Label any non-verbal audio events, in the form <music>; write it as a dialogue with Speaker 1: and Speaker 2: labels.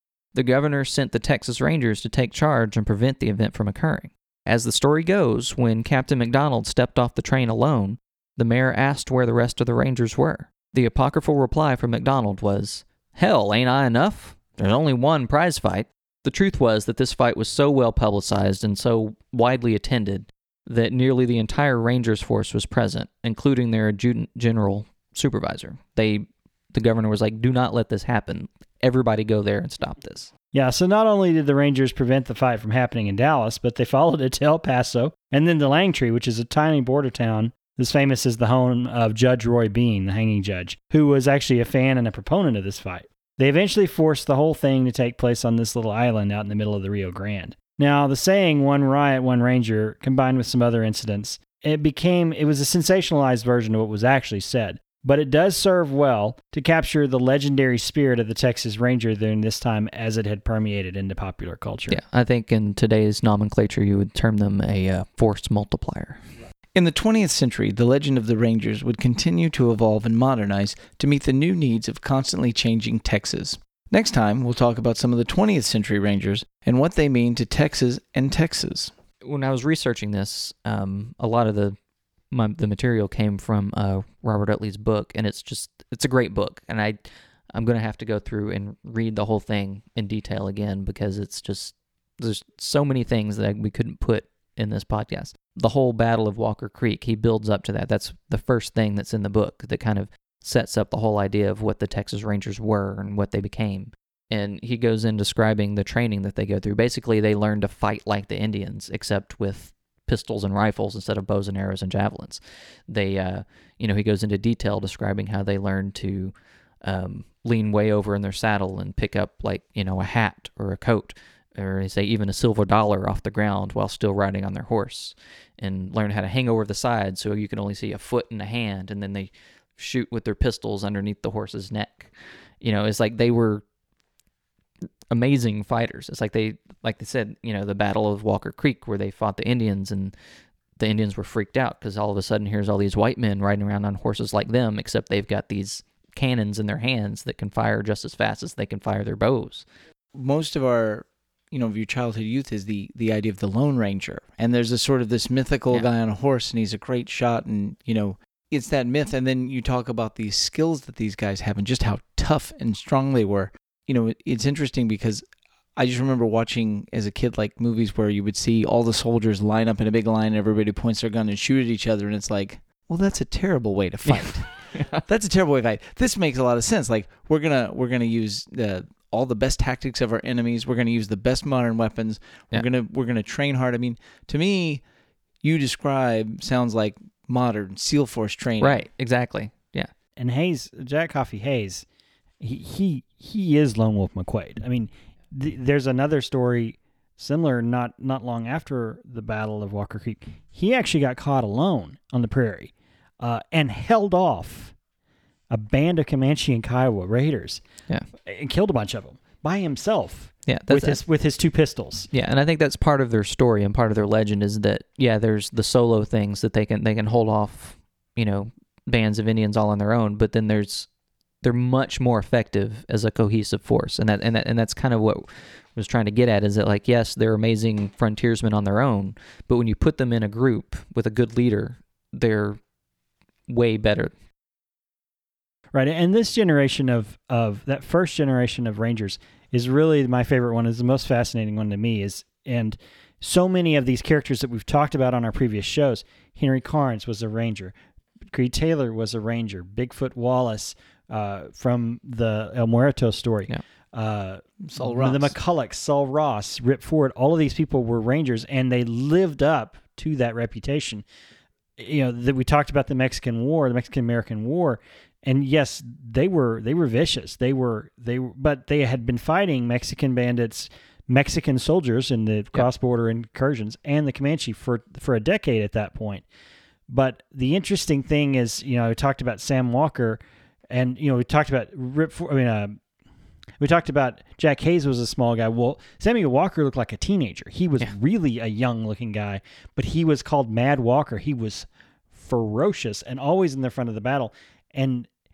Speaker 1: The governor sent the Texas Rangers to take charge and prevent the event from occurring. As the story goes, when Captain McDonald stepped off the train alone, the mayor asked where the rest of the Rangers were. The apocryphal reply from McDonald was, Hell, ain't I enough? There's only one prize fight. The truth was that this fight was so well publicized and so widely attended that nearly the entire Rangers force was present, including their adjutant general supervisor. They the governor was like, "Do not let this happen. Everybody go there and stop this."
Speaker 2: Yeah, so not only did the Rangers prevent the fight from happening in Dallas, but they <laughs> followed it to El Paso and then to Langtry, which is a tiny border town that's famous as the home of Judge Roy Bean, the hanging judge, who was actually a fan and a proponent of this fight. They eventually forced the whole thing to take place on this little island out in the middle of the Rio Grande. Now, the saying one riot, one ranger, combined with some other incidents, it became it was a sensationalized version of what was actually said. But it does serve well to capture the legendary spirit of the Texas Ranger during this time as it had permeated into popular culture.
Speaker 1: Yeah, I think in today's nomenclature, you would term them a uh, force multiplier.
Speaker 3: In the 20th century, the legend of the Rangers would continue to evolve and modernize to meet the new needs of constantly changing Texas. Next time, we'll talk about some of the 20th century Rangers and what they mean to Texas and Texas.
Speaker 1: When I was researching this, um, a lot of the my, the material came from uh, Robert Utley's book, and it's just it's a great book, and I I'm gonna have to go through and read the whole thing in detail again because it's just there's so many things that we couldn't put in this podcast. The whole Battle of Walker Creek, he builds up to that. That's the first thing that's in the book that kind of sets up the whole idea of what the Texas Rangers were and what they became. And he goes in describing the training that they go through. Basically, they learn to fight like the Indians, except with pistols and rifles instead of bows and arrows and javelins. They, uh, you know, he goes into detail describing how they learn to um, lean way over in their saddle and pick up like you know a hat or a coat or say even a silver dollar off the ground while still riding on their horse, and learn how to hang over the side so you can only see a foot and a hand, and then they shoot with their pistols underneath the horse's neck. You know, it's like they were amazing fighters. It's like they like they said, you know, the Battle of Walker Creek where they fought the Indians and the Indians were freaked out because all of a sudden here's all these white men riding around on horses like them, except they've got these cannons in their hands that can fire just as fast as they can fire their bows.
Speaker 3: Most of our you know, of your childhood youth is the the idea of the Lone Ranger. And there's a sort of this mythical
Speaker 1: Yeah.
Speaker 3: guy on a horse and he's a great shot and, you know, it's that myth and then you talk about these skills that these guys have and just how tough and strong they were. You know, it's interesting because I just remember watching as a kid like movies where you would see all the soldiers line up in a big line and everybody points their gun and shoot at each other and it's like, well, that's a terrible way to <laughs> fight. That's a terrible way to fight. This makes a lot of sense. Like we're gonna we're gonna use the all the best tactics of our enemies. We're gonna use the best modern weapons. We're
Speaker 1: Yeah.
Speaker 3: gonna we're gonna train hard. I mean, to me, you describe sounds like modern SEAL Force training.
Speaker 1: Right, exactly. Yeah.
Speaker 2: and Hays, Jack Coffee Hays, he he he is Lone Wolf McQuade. I mean, th- there's another story similar, not not long after the Battle of Walker Creek. He actually got caught alone on the prairie, uh, and held off a band of Comanche and Kiowa raiders.
Speaker 1: Yeah.
Speaker 2: and killed a bunch of them by himself
Speaker 1: Yeah, that's
Speaker 2: with his with his two pistols.
Speaker 1: Yeah, and I think that's part of their story and part of their legend is that yeah, there's the solo things that they can they can hold off, you know, bands of Indians all on their own, but then there's they're much more effective as a cohesive force. And that and that and that's kind of what I was trying to get at is that like yes, they're amazing frontiersmen on their own, but when you put them in a group with a good leader, they're way better.
Speaker 2: Right, and this generation of of that first generation of Rangers is really my favorite one. Is the most fascinating one to me. Is and so many of these characters that we've talked about on our previous shows. Henry Karnes was a Ranger. Creed Taylor was a Ranger. Bigfoot Wallace uh, from the El Muerto story.
Speaker 1: Yeah.
Speaker 3: Saul
Speaker 2: Uh, the
Speaker 3: McCulloch,
Speaker 2: McCullochs, Saul Ross, Rip Ford, all of these people were Rangers, and they lived up to that reputation. You know that we talked about the Mexican War, the Mexican American War, and yes, they were they were vicious. They were they were, but they had been fighting Mexican bandits, Mexican soldiers in the cross border incursions, and the Comanche for for a decade at that point. But the interesting thing is, you know, we talked about Sam Walker, and you know, we talked about Rip. I mean, uh, we talked about Jack Hays was a small guy. Well, Samuel Walker looked like a teenager. He was
Speaker 1: Yeah.
Speaker 2: really a young looking guy, but he was called Mad Walker. He was ferocious and always in the front of the battle. And